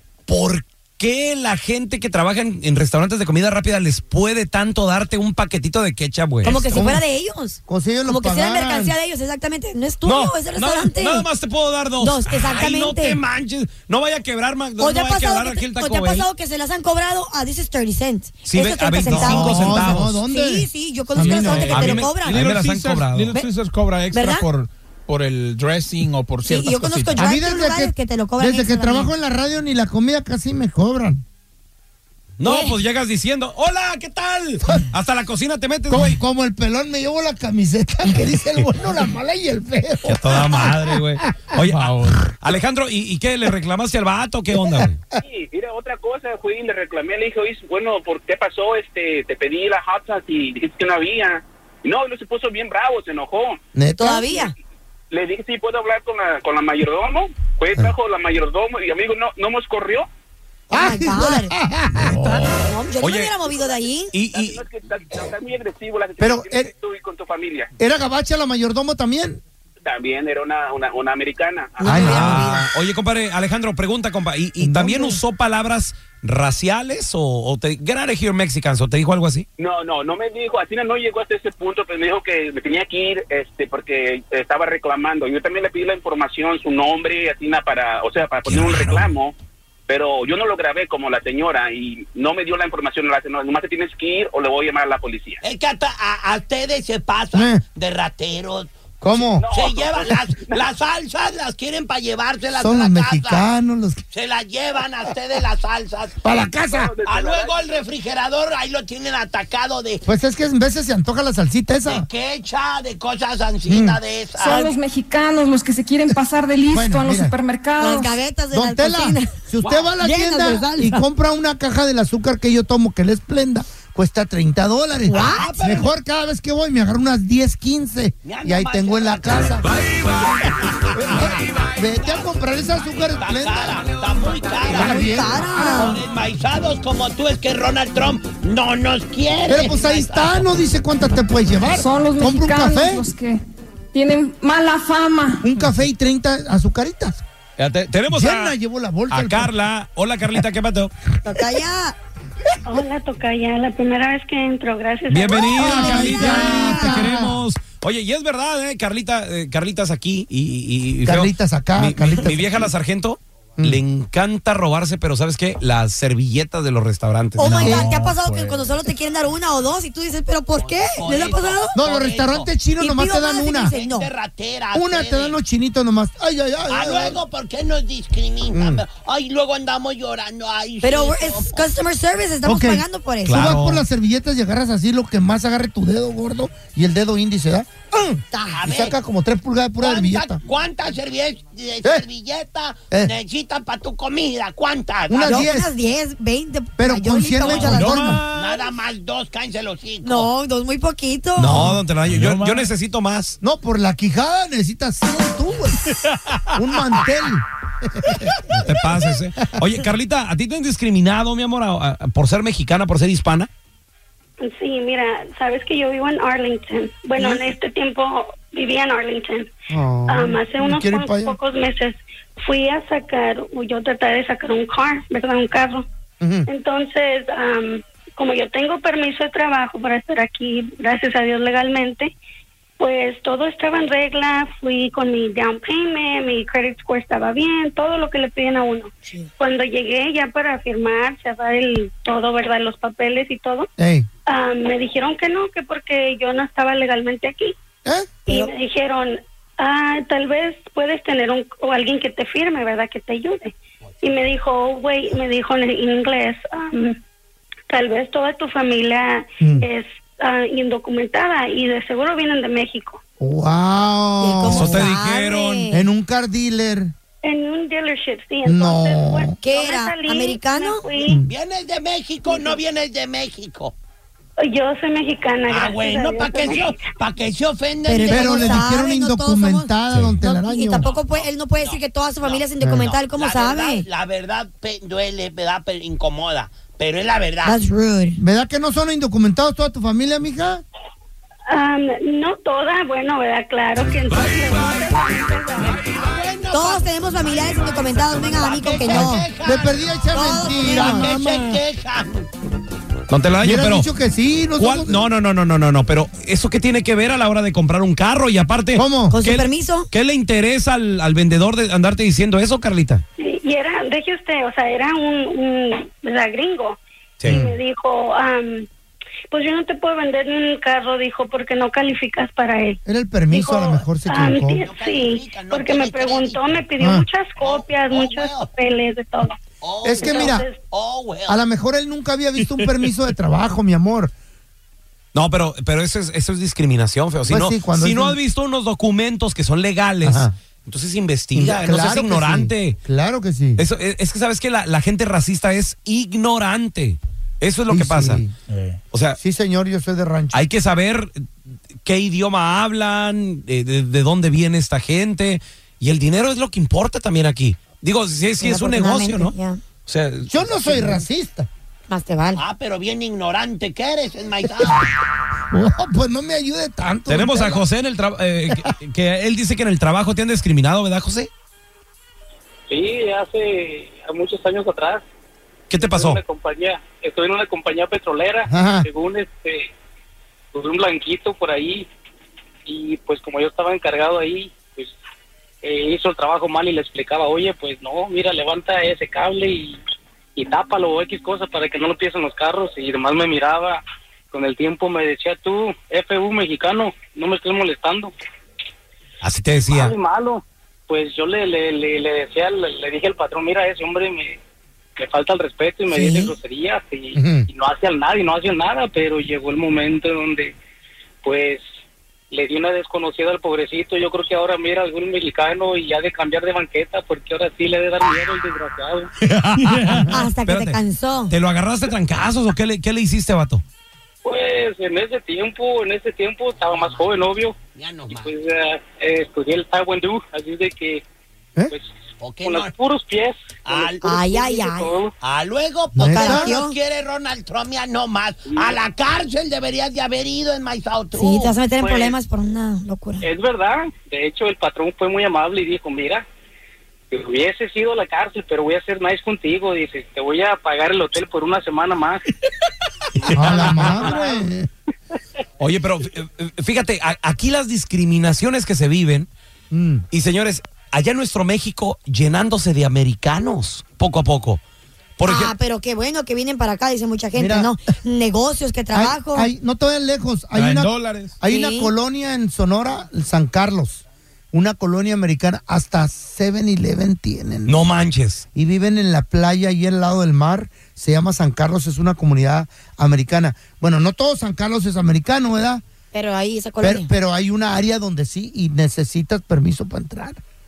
¿Por qué la gente que trabaja en, en restaurantes de comida rápida les puede tanto darte un paquetito de ketchup, güey? Como que si fuera de ellos. Como si ellos Como que sea pagaran. mercancía de ellos, exactamente. No es tuyo, No, es el nada- restaurante. Nada, más te puedo dar dos. Dos, Ay, no exactamente. te manches. No vaya a quebrar, Mac, no ¿O te, ha vaya a pasado quebrar que aquí el te, Taco o te ha Bell. pasado que se las han cobrado a this is 30 cents? Sí, Esto ve- es a ver, 30 no, centavos. centavos. Sí, sí, yo conozco restaurantes que te lo cobran. Little Ve- Caesars cobra extra ¿Verdad? por, por el dressing o por Sí, ciertas y yo conozco cositas. yo hay otros lugares que te lo cobran Desde que extra trabajo también. en la radio ni la comida casi me cobran. No, pues llegas diciendo, hola, ¿qué tal? Hasta la cocina te metes, Como, güey. como el pelón me llevo la camiseta que dice el bueno, la mala y el feo. Que a toda madre, güey. Oye, a- Alejandro, ¿y, y qué? ¿Le reclamaste al vato? ¿Ququé onda, güey? Sí, mira, otra cosa, fui y le reclamé, le dije, oye, bueno, ¿por qué pasó? Este, te pedí las hot dogs y dijiste que no había. Y no, él se puso bien bravo, se enojó. Todavía. Le dije, sí, puedo hablar con la, con la mayordomo. Fue, trajo la mayordomo y amigo, no, no nos corrió. Oh my God. No, yo no Oye, me hubiera movido de ahí. No, es que estás, estás muy agresivo la Pero situación que tú y con tu familia. ¿Era gabacha la mayordomo también? También era una, una, una americana. Ah, oye, compadre, Alejandro, pregunta, compa. ¿Y, y también usó palabras raciales o, o te get out of here Mexicans o te dijo algo así? No, no, no me dijo, al final no llegó hasta ese punto, pero me dijo que me tenía que ir este, porque estaba reclamando. Yo también le pedí la información, su nombre, así na, para, o sea, para poner un reclamo, pero yo no lo grabé como la señora y no me dio la información, la señora, nomás te tienes que ir o le voy a llamar a la policía. Es que hasta a, a ustedes se pasan de rateros. Eh. ¿Cómo? Se llevan las, las salsas, las quieren para llevárselas Son a los la casa. mexicanos los que- Se las llevan a ustedes las salsas. Pa' la casa. Ah, luego el refrigerador, ahí lo tienen atacado de Pues es que a veces se antoja la salsita esa. quecha, de cosas ancitas Mm. de esas. Son los mexicanos los que se quieren pasar de listo Bueno, en los mira. supermercados. Don Tela, si usted va a la tienda y compra una caja del azúcar que yo tomo, que le esplenda, cuesta 30 dólares. What? Mejor cada vez que voy me agarro unas 10, 15 y ahí tengo en la casa. Vete a comprar ese azúcar esplenda. Está muy cara. Está bien. Con enmaizados como tú es que Ronald Trump no nos quiere. Pero pues ahí está, no dice cuántas te puedes llevar. Son los Compra un mexicanos café. los que tienen mala fama. Un café y 30 azucaritas. Ya te- tenemos Llena, a, llevo la bolsa. a al- Carla. Hola, Carlita, ¿qué pasó? Tocaya. Hola, Tocaya. La primera vez que entro. Gracias. Bienvenida, a- Carlita. Te queremos. Oye, y es verdad, ¿eh? Carlita, eh, Carlitas aquí y... y- y- y feo. Carlitas acá, Mi, mi- Carlitas Mm. mi vieja, la sargento, le encanta robarse, pero ¿sabes qué? Las servilletas de los restaurantes. Oh my No, God, ¿te ha pasado pues. que cuando solo te quieren dar una o dos y tú dices, ¿pero por qué? ¿Les ha pasado? No, los restaurantes chinos Y nomás pido te dan más y me una. dicen, no. Una te dan los chinitos nomás. Ay, ay, ay. Ah, ay, ay. luego, ¿por qué nos discriminan? Mm. Ay, luego andamos llorando. Ay, Pero sí, es cómo. customer service, estamos Ok. pagando por eso. Tú vas por las servilletas y agarras así lo que más agarre tu dedo gordo y el dedo índice, ¿da? A Y ver, saca como tres pulgadas de pura servilleta. ¿cuántas cuántas servilletas servilleta Eh. necesitas para tu comida? ¿Cuántas? Unas Yo- diez. Unas 10, 20. Pero ay, yo con ahorita 100 voy a metros las no dos. más. Nada más dos, cállense los hijos. No, dos muy poquito. No, don Telaraño, yo, yo necesito más. No, por la quijada necesitas cien tú, güey. Un mantel. No te pases, ¿eh? Oye, Carlita, ¿a ti te han discriminado, mi amor, a- a- por ser mexicana, por ser hispana? Sí, mira, sabes que yo vivo en Arlington. Bueno, en este tiempo vivía en Arlington. ¿Mm? Oh, Um, hace unos ¿quiere ir po- pa' allá? pocos meses fui a sacar, o yo traté de sacar un car, ¿verdad? Un carro. Entonces, am, como yo tengo permiso de trabajo para estar aquí, gracias a Dios legalmente, pues todo estaba en regla, fui con mi down payment, mi credit score estaba bien, todo lo que le piden a uno. Cuando llegué ya para firmar, cerrar el todo, ¿verdad? Los papeles y todo, Ey. ah, me dijeron que no, que porque yo no estaba legalmente aquí. Y me dijeron, ah, tal vez puedes tener un, o alguien que te firme, ¿verdad? Que te ayude. Y me dijo, oh, güey, me dijo en inglés, um, tal vez toda tu familia es ah, indocumentada y de seguro vienen de México. ¡Wow! Eso te dijeron. En un car dealer. En un dealership, sí. No. Entonces, bueno, ¿Qué yo me era? salí, ¿Americano? me fui. ¿Vienes de México? ¿No vienes de México? Yo soy mexicana. Ah, gracias a bueno, Dios, ¿para qué, soy se- pa' que se ofenden? Pero, le dijeron indocumentada, don Telaraño. Y tampoco puede- él no puede decir que toda su familia es indocumentada. ¿Cómo la sabe? Verdad, la verdad pe- duele, ¿verdad? Pero incomoda. Pero es la verdad. ¿Verdad que no son indocumentados toda tu familia, mija? Um, no toda, bueno, ¿verdad? Claro que no. Todos tenemos familiares indocumentados. Venga, a mí con que no. De perdida esa Todos mentira, tenemos. mamá. Don Telaraño, Hubieran pero. dicho que sí, no ¿cuál- No, no, no, no, no, no, no, pero ¿eso qué tiene que ver a la hora de comprar un carro? Y aparte. ¿Cómo? ¿Con su permiso? ¿Qué le interesa al, al vendedor de andarte diciendo eso, Carlita? Y era, deje usted, o sea, era un, un ¿verdad? gringo. Sí. Y me dijo, am, pues yo no te puedo vender ni un carro, dijo, porque no calificas para él. Era el permiso, a lo mejor se Am, equivocó. sí, sí, porque me preguntó, me pidió Ah. muchas copias, muchos papeles, de todo. Es que mira, Entonces, a lo mejor él nunca había visto un permiso de trabajo, mi amor. No, pero, pero eso es, eso es discriminación, feo. Si Pues no, sí, cuando si es no un- has visto unos documentos que son legales, entonces investiga, Ya, no claro seas que sí, ignorante. claro que sí. Eso, e, es, es que sabes que la, la gente racista es ignorante. Eso es lo Sí, que pasa. sí. Eh. O sea, Sí, señor, yo soy de rancho. hay que saber qué idioma hablan, eh, de, de dónde viene esta gente. Y el dinero es lo que importa también aquí. Digo, sí, sí es un negocio, ¿no? Ya. O sea, Yo no soy racista. Más te vale. Ah, pero bien ignorante que eres, enmaizado. pues no me ayude tanto. Tenemos don a Tela. José en el tra- eh, que, que él dice que en el trabajo te han discriminado, ¿verdad, José? Sí, hace muchos años atrás. ¿Qué te Estuve en pasó? una compañía, estuve en una compañía petrolera, Ajá. según este, pues, un blanquito por ahí, y pues como yo estaba encargado ahí, pues eh, hizo el trabajo mal y le explicaba, oye, pues no, mira, levanta ese cable y, y tápalo o X cosa para que no lo piensen los carros, y además me miraba, con el tiempo me decía, tú, FU mexicano, no me estés molestando. Así te decía. Malo, malo. Pues yo le, le, le, le decía, le, le dije al patrón, mira, ese hombre me, me falta el respeto y me dice groserías y, Ujú. y no hacía nada y no hacía nada, pero llegó el momento donde, pues, le di una desconocida al pobrecito. Yo creo que ahora mira algún mexicano y ha de cambiar de banqueta porque ahora sí le debe dar miedo el desgraciado. Hasta que Espérate. te cansó. ¿Te lo agarraste a trancazos o qué le, qué le hiciste, vato? Pues en ese tiempo, en ese tiempo estaba más joven, obvio. Y pues eh, eh, estudié el Taekwondo, así es de que pues con los puros pies. con los puros ay, pies ay, hice ay. todo. Ah, luego, porque ¿Neta? no nos quiere Ronald Trump ya no más. A la cárcel deberías de haber ido en tú. Sí, te vas a meter en Pues- problemas por una locura. Es verdad, de hecho el patrón fue muy amable y dijo, mira, que hubiese sido a la cárcel, pero voy a ser nice contigo, dice, te voy a pagar el hotel por una semana más. Oye, pero eh, eh, fíjate, a- aquí las discriminaciones que se viven, y señores, allá en nuestro México llenándose de americanos, poco a poco. Por ejemplo, Ah, pero qué bueno que vienen para acá, dice mucha gente, Mira. ¿no? Negocios, que trabajo. Hay- no te vayas lejos. Hay Ah, en una, dólares. Hay Sí. una colonia en Sonora, San Carlos. Una colonia americana. Hasta 7-Eleven tienen. no manches. Y viven en la playa y al lado del mar. Se llama San Carlos, es una comunidad americana. Bueno, no todo San Carlos es americano, ¿verdad? Pero ahí esa Pero, colonia. pero hay una área donde sí y necesitas permiso para entrar.